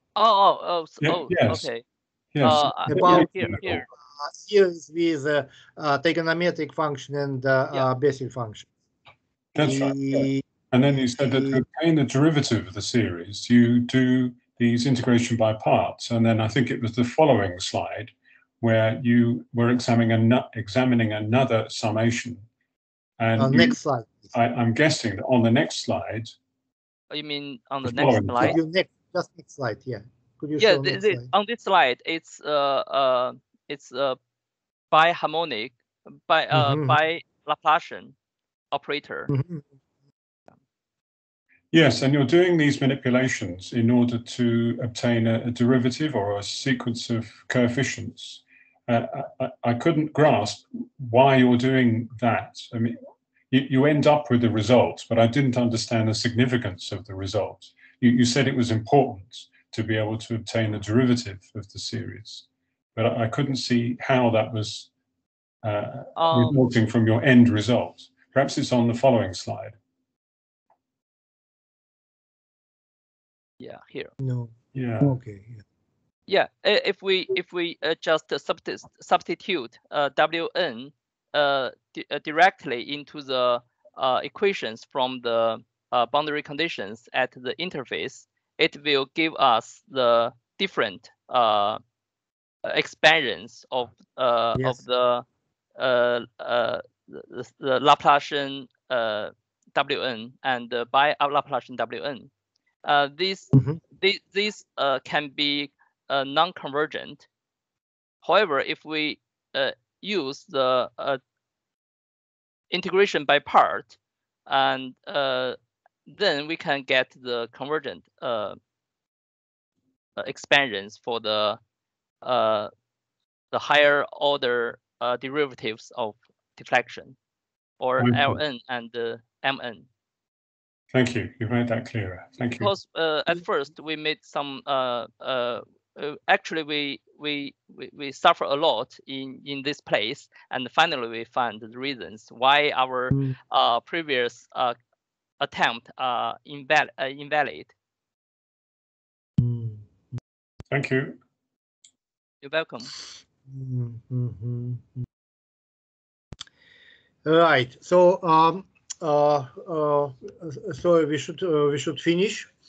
Oh, oh, oh, yeah, oh yes. okay. Yes. Uh, about here, here. Uh, series with uh, uh, trigonometric function and uh, yeah. uh, Bessel function. That's the, right. And then you said that to obtain the derivative of the series, you do these integration by parts. And then I think it was the following slide where you were examining, an examining another summation. And uh, you, next slide. I, am guessing that on the next slide. Oh, you mean on the, the next slide? You next, just next slide, yeah. Could you yeah, the, the, on this slide, it's uh uh it's uh biharmonic by uh mm -hmm. by Laplacian operator. Mm -hmm. Yes, and you're doing these manipulations in order to obtain a, a derivative or a sequence of coefficients. Uh, I, I, couldn't grasp why you're doing that. I mean, you, you, end up with the results, but I didn't understand the significance of the results. You, you said it was important to be able to obtain a derivative of the series, but I, I couldn't see how that was uh, um, resulting from your end result. Perhaps it's on the following slide. yeah here. No. Yeah. Okay yeah, yeah if we if we uh, just substitute uh, wn uh, uh, directly into the uh, equations from the uh, boundary conditions at the interface it will give us the different uh, expansions of uh, yes. of the uh, uh, the, the Laplacian uh, Wn and uh, bi-Laplacian Wn uh, these, mm -hmm. these, these uh, can be uh, non-convergent. However, if we uh, use the uh, integration by part, and uh, then we can get the convergent expansions for the the higher order derivatives of deflection, or mm -hmm. Ln and Mn. Thank you. You've made that clearer. Thank you. Because uh, at first we made some. Uh, uh, uh, actually, we, we we we suffer a lot in in this place, and finally we find the reasons why our mm. uh, previous uh, attempt are inval uh, invalid. Mm. Thank you. You're welcome. Mm -hmm. Right. So. Um, uh, uh, so we should uh, we should finish.